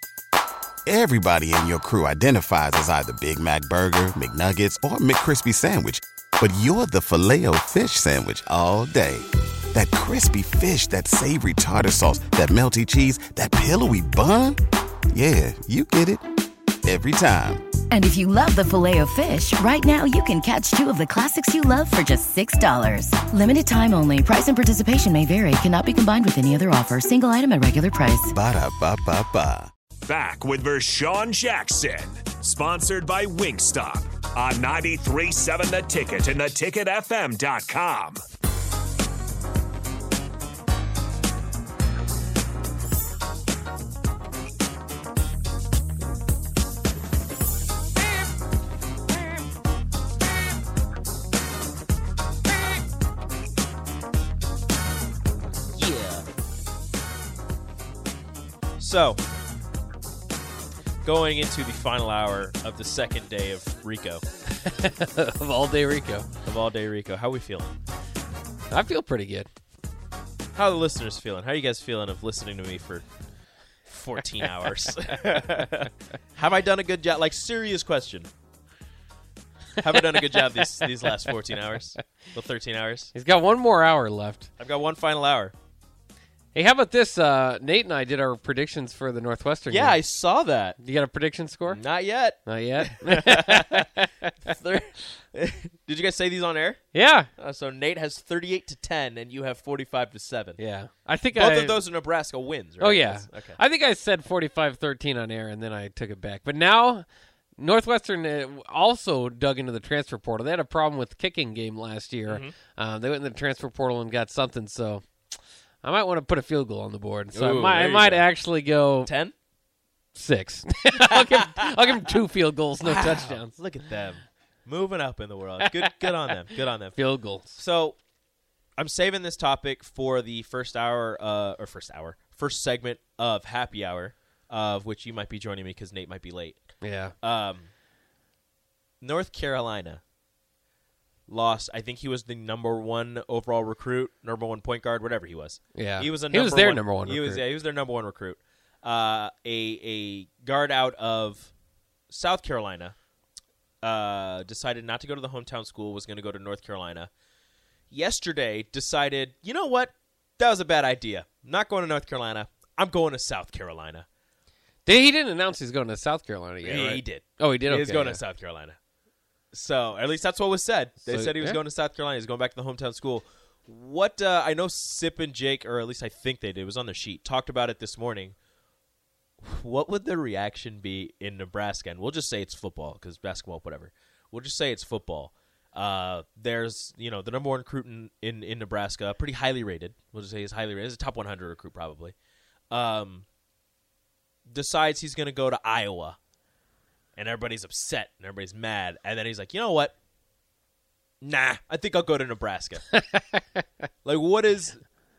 Everybody in your crew identifies as either Big Mac Burger, McNuggets, or McCrispy Sandwich, but you're the filet fish Sandwich all day. That crispy fish, that savory tartar sauce, that melty cheese, that pillowy bun. Yeah, you get it every time. And if you love the filet of fish, right now you can catch two of the classics you love for just $6. Limited time only. Price and participation may vary. Cannot be combined with any other offer. Single item at regular price. Ba da ba ba ba. Back with Vershawn Jackson, sponsored by Wingstop on 93.7 The Ticket and theticketfm.com. Yeah. So, going into the final hour of the second day of Rico, of all day Rico. of All Day Rico, how we feeling? I feel pretty good. How are the listeners feeling? How are you guys feeling of listening to me for 14 hours? Have I done a good job? Like, serious question. Have I done a good job these, these last 14 hours? Well, 13 hours? He's got one more hour left. I've got one final hour. Hey, how about this? Uh, Nate and I did our predictions for the Northwestern. Yeah, I game. saw that. you got a prediction score? Not yet. Not yet. Thir- Did you guys say these on air? yeah, Uh, so Nate has 38 to 10, and you have 45 to 7. yeah. I think Both I, of those are Nebraska wins, right? Oh yeah. That's- Okay. I think I said 45-13 on air, and then I took it back. But now, Northwestern uh, also dug into the transfer portal. They had a problem with kicking game last year. Mm-hmm. Uh, they went in the transfer portal and got something. So I might want to put a field goal on the board. So Ooh, I might, there I you might go. actually go 10? six. I'll, give, I'll give 'em two field goals, no touchdowns. Look at them. Moving up in the world. Good good on them. Good on them. Field goals. So I'm saving this topic for the first hour, uh, or first hour, first segment of Happy Hour, of which you might be joining me because Nate might be late. Yeah. Um, North Carolina lost. I think he was the number one overall recruit, number one point guard, whatever he was. Yeah. he was a He number was their one, number one He was recruit. yeah, he was their number one recruit. Uh, a a guard out of South Carolina uh, decided not to go to the hometown school. Was going to go to North Carolina. Yesterday, decided you know what that was a bad idea. I'm not going to North Carolina. I'm going to South Carolina. Did, he didn't announce he's going to South Carolina yet. he, right? he did. Oh, he did. He was Okay, going yeah. to South Carolina. So, at least that's what was said. They So, said he was yeah. going to South Carolina. He's going back to the hometown school. What uh, I know, Sip and Jake, or at least I think they did, it was on their sheet, talked about it this morning. What would the reaction be in Nebraska? And we'll just say it's football because basketball, whatever. We'll just say it's football. Uh, there's, you know, the number one recruit in, in, in Nebraska, pretty highly rated. We'll just say he's highly rated. He's a top 100 recruit, probably. Um, decides he's going to go to Iowa and everybody's upset and everybody's mad. And then he's like, you know what? Nah, I think I'll go to Nebraska. like, what is?